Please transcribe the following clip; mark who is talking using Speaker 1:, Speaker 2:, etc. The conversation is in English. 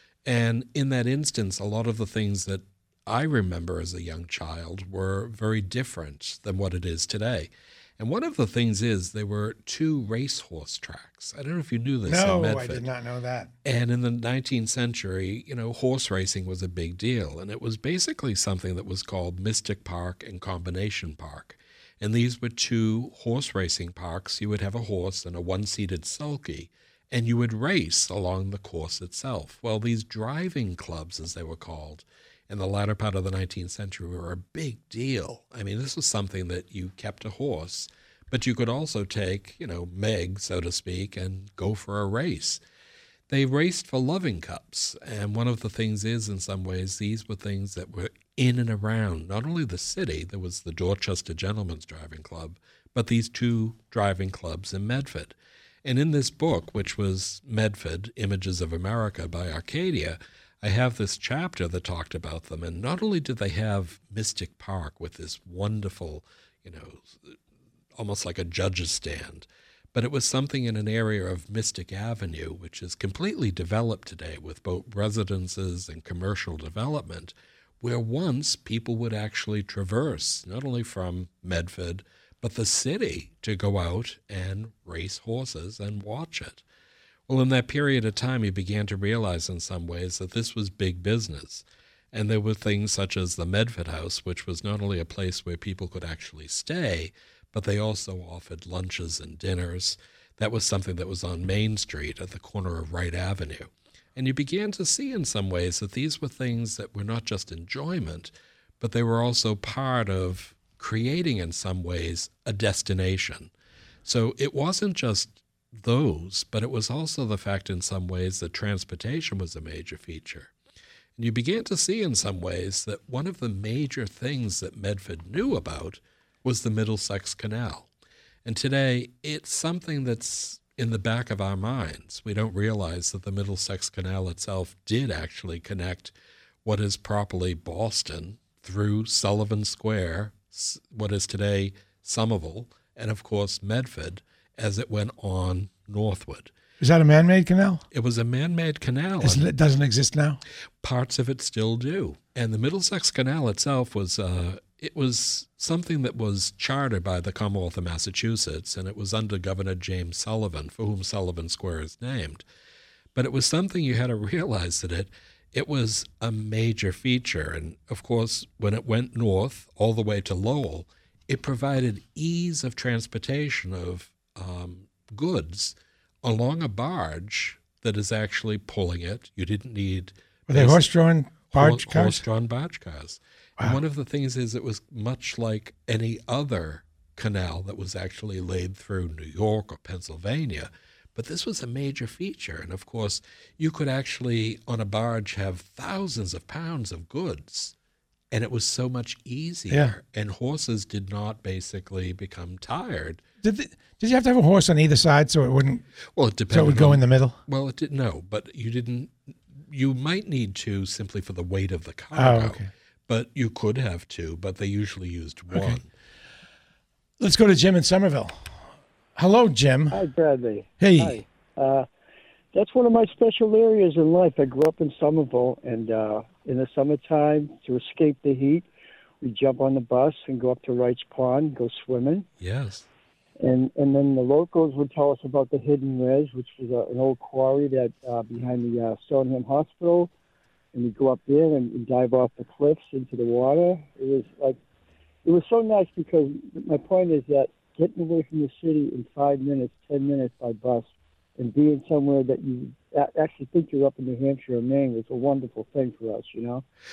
Speaker 1: And in that instance, a lot of the things that I remember as a young child were very different than what it is today. And one of the things is there were two racehorse tracks. I don't know if you knew this
Speaker 2: No. I did not know that.
Speaker 1: And in the 19th century, you know, horse racing was a big deal. And it was basically something that was called Mystic Park and Combination Park. And these were two horse racing parks. You would have a horse and a one seated sulky, and you would race along the course itself. Well, these driving clubs, as they were called, in the latter part of the 19th century were a big deal. I mean, this was something that you kept a horse, but you could also take, you know, Meg, so to speak, and go for a race. They raced for loving cups. And one of the things is, in some ways, these were things that were in and around not only the city, there was the Dorchester Gentlemen's Driving Club, but these two driving clubs in Medford. And in this book, which was Medford Images of America by Arcadia, I have this chapter that talked about them. And not only did they have Mystic Park with this wonderful, you know, almost like a judge's stand, but it was something in an area of Mystic Avenue, which is completely developed today with both residences and commercial development, where once people would actually traverse not only from Medford, but the city to go out and race horses and watch it. Well, in that period of time, he began to realize in some ways that this was big business. And there were things such as the Medford House, which was not only a place where people could actually stay, but they also offered lunches and dinners. That was something that was on Main Street at the corner of Wright Avenue. And you began to see in some ways that these were things that were not just enjoyment, but they were also part of creating, in some ways, a destination. So it wasn't just those, but it was also the fact, in some ways, that transportation was a major feature. And you began to see, in some ways, that one of the major things that Medford knew about was the Middlesex Canal. And today, it's something that's in the back of our minds. We don't realize that the Middlesex Canal itself did actually connect what is properly Boston through Sullivan Square, what is today Somerville, and of course Medford, as it went on northward.
Speaker 2: Is that a man-made canal?
Speaker 1: It was a man made canal.
Speaker 2: Isn't it doesn't exist now?
Speaker 1: Parts of it still do. And the Middlesex Canal itself was uh, it was something that was chartered by the Commonwealth of Massachusetts, and it was under Governor James Sullivan, for whom Sullivan Square is named. But it was something you had to realize that it it was a major feature. And of course, when it went north all the way to Lowell, it provided ease of transportation of um, goods along a barge that is actually pulling it. You didn't need
Speaker 2: Were they horse-drawn barge cars?
Speaker 1: Horse-drawn barge cars. And one of the things is it was much like any other canal that was actually laid through New York or Pennsylvania. But this was a major feature. And of course, you could actually, on a barge, have thousands of pounds of goods. And it was so much easier. And horses did not basically become tired.
Speaker 2: Did, they, did you have to have a horse on either side so it wouldn't?
Speaker 1: Well, it
Speaker 2: depends.
Speaker 1: So
Speaker 2: it would go
Speaker 1: on-
Speaker 2: in the middle.
Speaker 1: Well, it didn't. No, but you didn't. You might need to simply for the weight of the cargo.
Speaker 2: Oh, okay.
Speaker 1: But you could have two, but they usually used one.
Speaker 2: Let's go to Jim in Somerville. Hello, Jim.
Speaker 3: Hi, Bradley.
Speaker 2: Hey.
Speaker 3: Hi. Uh, that's one of my special areas in life. I grew up in Somerville, and uh, in the summertime, to escape the heat, we jump on the bus and go up to Wright's Pond, go swimming.
Speaker 1: Yes.
Speaker 3: And and then the locals would tell us about the Hidden Res, which was a, an old quarry that uh, behind the uh, Stoneham Hospital. and we'd go up there and, and dive off the cliffs into the water. It was like it was so nice because my point is that getting away from the city in five minutes, ten minutes by bus, and being somewhere that you actually think you're up in New Hampshire or Maine was a wonderful thing for us. You know.